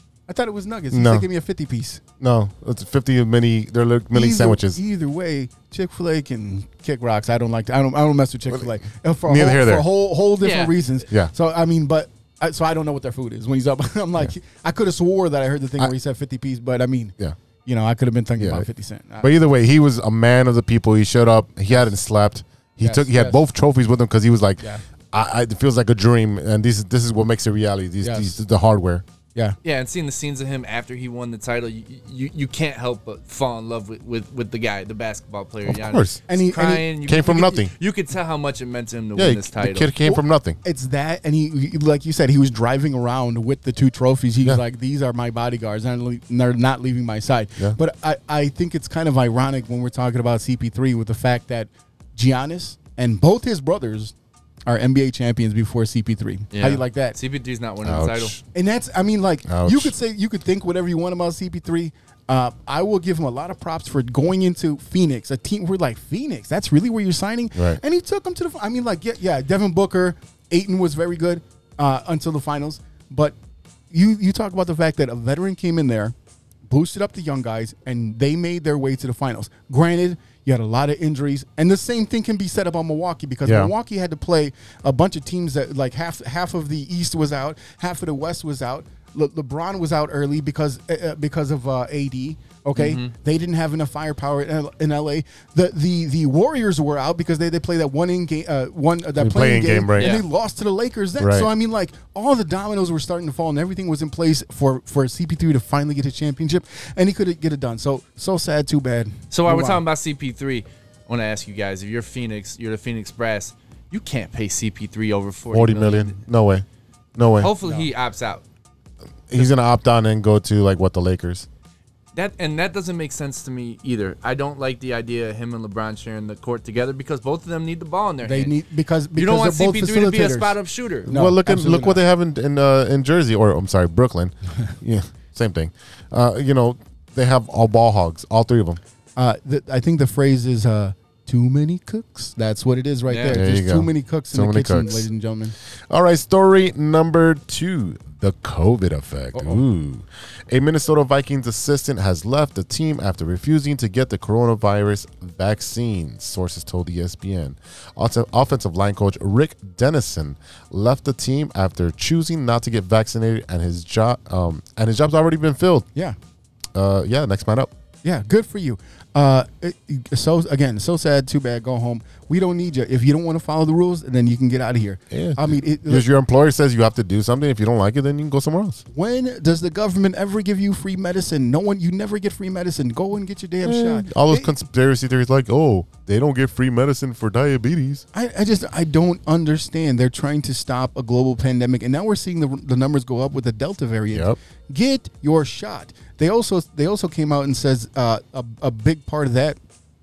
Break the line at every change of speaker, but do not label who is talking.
I thought it was nuggets he
No.
said give me a 50 piece
No, it's 50 mini. They're like mini
Either-
sandwiches.
Either way, Chick Fil A can kick rocks. I don't like. To, I don't. I don't mess with Chick Fil A for a
Neither
whole,
here
for
there.
a whole whole different
Yeah.
reasons.
Yeah.
So I mean, but I, so I don't know what their food is when he's up. I'm like, I could have swore that I heard the thing where he said 50 piece, but I mean,
Yeah.
You know, I could have been thinking
Yeah.
about 50 cent. I-
But either way, he was a man of the people. He showed up. He hadn't slept. He
Yes,
took. He had
yes.
both trophies with him because he was like,
Yeah.
I, I, "It feels like a dream," and this is this is what makes it reality. These,
Yes.
these the hardware.
yeah.
Yeah, and seeing the scenes of him after he won the title, you you, you can't help but fall in love with, with, with the guy, the basketball player.
Of
Giannis.
course.
And
and
he- and he-
he crying. you
Came
could-
from
you could-
nothing.
You, could tell how much it meant to him to
Yeah,
win
he-
this
the
title.
kid came from nothing.
It's that, and he, like you said, he was driving around with the two trophies. He's
Yeah.
like, "These are my bodyguards, and le- they're not leaving my side."
Yeah.
But I, I think it's kind of ironic when we're talking about CP3 with the fact that Giannis and both his brothers are NBA champions before CP3. How do you like that?
CP3's not winning
Ouch.
the title.
And that's, I mean, like
Ouch.
you could say you could think whatever you want about CP3. Uh, I will give him a lot of props for going into Phoenix, a team we're like Phoenix. That's really where you're signing,
Right.
and he took him to the. fi- I mean, like yeah, yeah. Devin Booker, Aiton was very good uh, until the finals, but you you talk about the fact that a veteran came in there, boosted up the young guys, and they made their way to the finals. Granted, you had a lot of injuries, and the same thing can be said about Milwaukee because
Yeah.
Milwaukee. Milwaukee had to play a bunch of teams that like half half of the East was out, half of the West was out. Le- LeBron was out early because uh, uh, because of uh, AD. Okay, they didn't have enough firepower in, L- in LA. The the the Warriors were out because they they played that one in game uh, one uh, that playing
play-in
game,
game, right.
and they
Yeah.
lost to the Lakers then.
Right.
So I mean, like all the dominoes were starting to fall, and everything was in place for for CP3 to finally get a championship, and he could get it done. So so sad, too bad.
So while we're
Move on.
talking about CP3, I want to ask you guys: If you're Phoenix, you're the Phoenix Brass. You can't pay CP3 over 40,
Forty million. No way. No way.
Hopefully, he opts out.
He's gonna opt on and go to like what the Lakers.
That and that doesn't make sense to me either. I don't like the idea of him and LeBron sharing the court together because both of them need the ball in their
They
hand.
need because, because
you don't want
they're both
CP3 to be a
facilitators.
spot up shooter.
No,
well, look at
absolutely
look what they have in in, uh, in Jersey, or I'm sorry, Brooklyn. yeah, same thing. Uh, you know, they have all ball hogs, all three of them.
uh, th- I think the phrase is uh, "too many cooks." That's what it is right
Yeah.
there.
There
you
Just
go.
too many cooks in
Too
the
many
kitchen,
cooks.
ladies and gentlemen.
All right, story number two the COVID effect. Ooh. A Minnesota Vikings assistant has left the team after refusing to get the coronavirus vaccine, sources told E ESPN. Also, offensive line coach Rick Dennison left the team after choosing not to get vaccinated, and his job um, and his job's already been filled.
Yeah,
Uh, yeah, next man up.
yeah. Good for you. Uh, it- it- so again, so sad. Too bad. Go home. We don't need you. If you don't want to follow the rules, then you can get out of here.
Yeah.
I mean, it,
Because your employer says you have to do something. If you don't like it, then you can go somewhere else.
when does the government ever give you free medicine? No one. You never get free medicine. Go and get your damn shot.
Eh, All those
It-
conspiracy theories, like, oh, they don't get free medicine for diabetes.
I, I just I don't understand. They're trying to stop a global pandemic, and now we're seeing the, the numbers go up with the Delta variant.
Yep.
Get your shot. They also they also came out and says uh, a a big part of that.